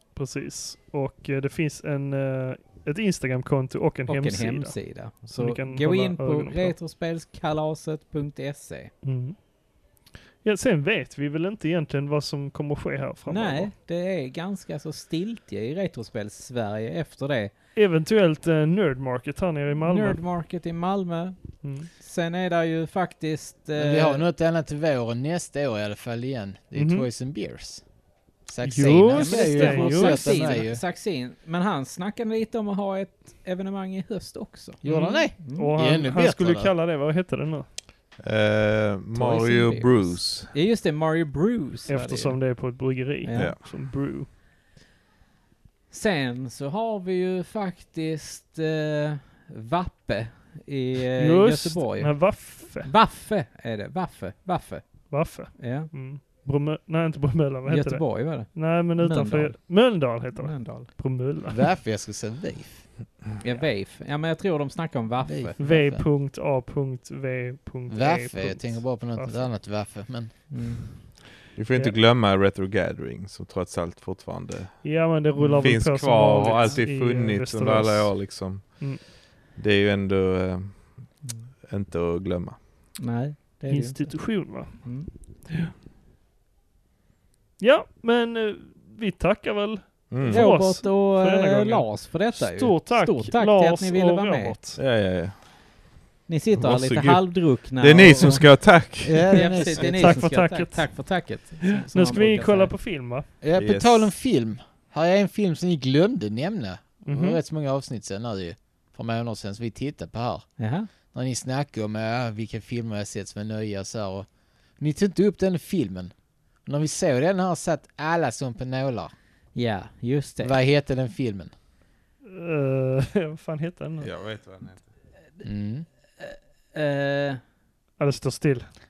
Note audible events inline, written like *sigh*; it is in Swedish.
Precis. Och eh, det finns en, eh, ett Instagram-konto och en och hemsida. en hemsida. Så Så ni kan gå hålla in på ögonen på. E. retrospelskalaset.se. Mm. Ja, sen vet vi väl inte egentligen vad som kommer ske här framöver. Nej, det är ganska så stiltje i retrospels-Sverige efter det. Eventuellt eh, Nerd Market här nere i Malmö. Nerd Market i Malmö. Mm. Sen är det ju faktiskt... eh, Men vi har något annat till våren nästa år i alla fall igen. Det är Mhm. Toys and Beers. Just Saxina det, ju jo. fortsätta med ju. Saxin, Saxin. Men han snackade lite om att ha ett evenemang i höst också. Gjorde han det? Mm. Och Det är han, ännu han bättre skulle där. kalla det, vad hette det nu? Eh, Mario Beers. Bruce. Ja just det, Mario Bruce var det ju. Eftersom det är på ett bryggeri. Ja. Ja. Som brew. Sen så har vi ju faktiskt eh, Vappe i eh, Göteborg. Nej, Waffe. Vaffe är det. Vaffe. Vaffe. Waffe. Ja. Mm. Bromö- nej, inte Bromölla, vad heter Göteborg var det. det? Nej, men utanför... Mölndal. Mm. Mölndal heter det. Mölndal. Bromölla. Varför jag skulle säga VIF? Ja, Veif. Ja, men jag tror de snackar om Vaffe. V.A.V. Varför? Jag tänker bara på något Varför? annat varför. Men Mm. Vi får inte Ja. glömma Retro Gathering som trots allt fortfarande Ja, men det rullar finns väl på kvar som och vanligt i, alltid eh, funnits under Västerås. alla år liksom. Mm. Det är ju ändå eh, inte att glömma. Nej, det är det ju inte. Institution, va? Mm. Ja, men eh, vi tackar väl Mm. Ja. Ja, oss Robert och för denna eh, gången. Lars för detta ju. Stort tack, Stort tack Lars till att ni ville och vara med. Robert. ja, ja. Ni sitter här lite Varsågod. halvdruckna. Det är ni och- som ska ha tack! Ja, Ja, det är ni precis, som- det är ni Tack som för ska ha tacket. Tack för tacket. som- som Nu man ska vi brukar kolla säga. på film, va? ja, på Yes. tal om film. Här är en film som ni glömde nämna. Det Mhm. var rätt så många avsnitt sen nu ju. För månader sedan som vi tittade på här. Jaha. När ni snackade om ja, vilka filmer jag sett som är nöja och så här. Och ni tog inte upp den filmen. Och när vi såg den här satt alla som på nålar. Ja, just det. Vad heter den filmen? Eh, *laughs* vad fan heter den nu? Jag vet vad den heter. Mm. Eh, Ja, det står still.